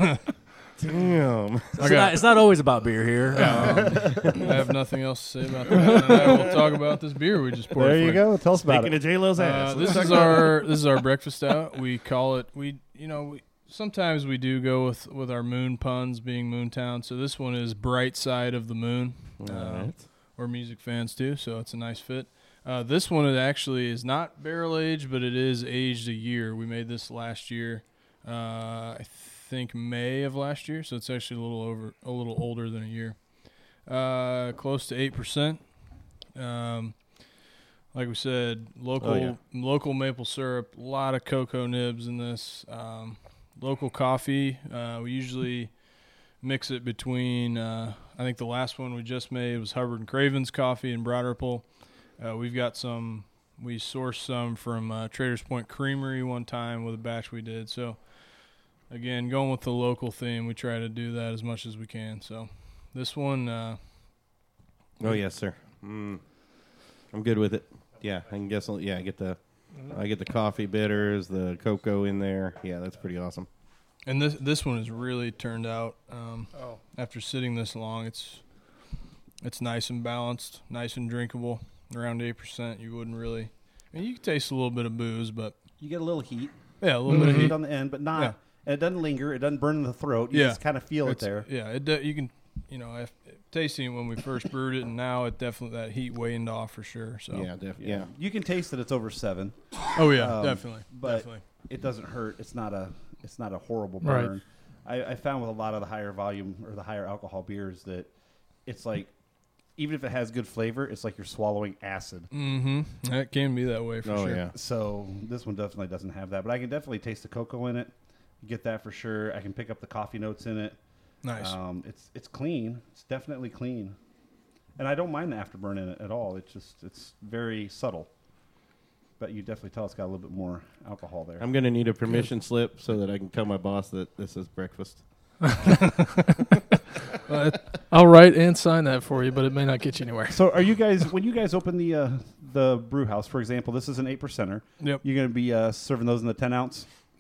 Damn. It's, not, it's not always about beer here. Uh, I have nothing else to say about that. And I will talk about this beer we just poured. there. for You go. Tell us about Speaking it. of J Lo's ass. Uh, this is our this is our breakfast out. We call it we you know we, sometimes we do go with with our moon puns being Moontown. So this one is bright side of the moon. Uh, We're music fans too, so it's a nice fit. Uh, this one it actually is not barrel aged, but it is aged a year. We made this last year, uh, I think May of last year, so it's actually a little over a little older than a year. Uh, close to eight percent. Um, like we said, local Oh, yeah. local maple syrup, a lot of cocoa nibs in this. Um, local coffee. Uh, we usually mix it between. Uh, I think the last one we just made was Hubbard and Craven's coffee in Broad Ripple. Uh, we've got some. We sourced some from uh, Traders Point Creamery one time with a batch we did. So, again, going with the local theme, we try to do that as much as we can. So, this one, uh, oh yes, sir. Mm. I'm good with it. Yeah, I can guess. I'll, yeah, I get the, I get the coffee bitters, the cocoa in there. Yeah, that's pretty awesome. and this this one is really turned out. Um, Oh. after sitting this long, it's it's nice and balanced, nice and drinkable. Around eight percent, you wouldn't really. I mean, you can taste a little bit of booze, but You get a little heat, yeah, a a little little bit of heat. heat on the end, but not. Yeah. And it doesn't linger. It doesn't burn in the throat. You Yeah. just kind of feel it It's- there. Yeah, it de- you can, you know, if, tasting it when we first brewed it, and now it definitely that heat waned off for sure. So, Oh, Yeah, definitely. Yeah. You can taste that it's over seven. oh yeah, Um, definitely, but- definitely. It doesn't hurt. It's not a. It's not a horrible Right. burn. I, I found with a lot of the higher volume or the higher alcohol beers that it's like, even if it has good flavor, it's like you're swallowing acid. Mm-hmm. It can be that way for Oh sure. yeah. So this one definitely doesn't have that, but I can definitely taste the cocoa in it. Get that for sure. I can pick up the coffee notes in it. Nice. Um, it's it's clean. It's definitely clean, and I don't mind the afterburn in it at all. It's just it's very subtle, but you definitely tell it's got a little bit more alcohol there. I'm gonna need a permission slip so that I can tell my boss that this is breakfast. I'll write and sign that for you, but it may not get you anywhere. so are you guys when you guys open the uh, the brew house, for example, this is an eight percenter. Yep. You're going to be uh, serving those in the ten ounce.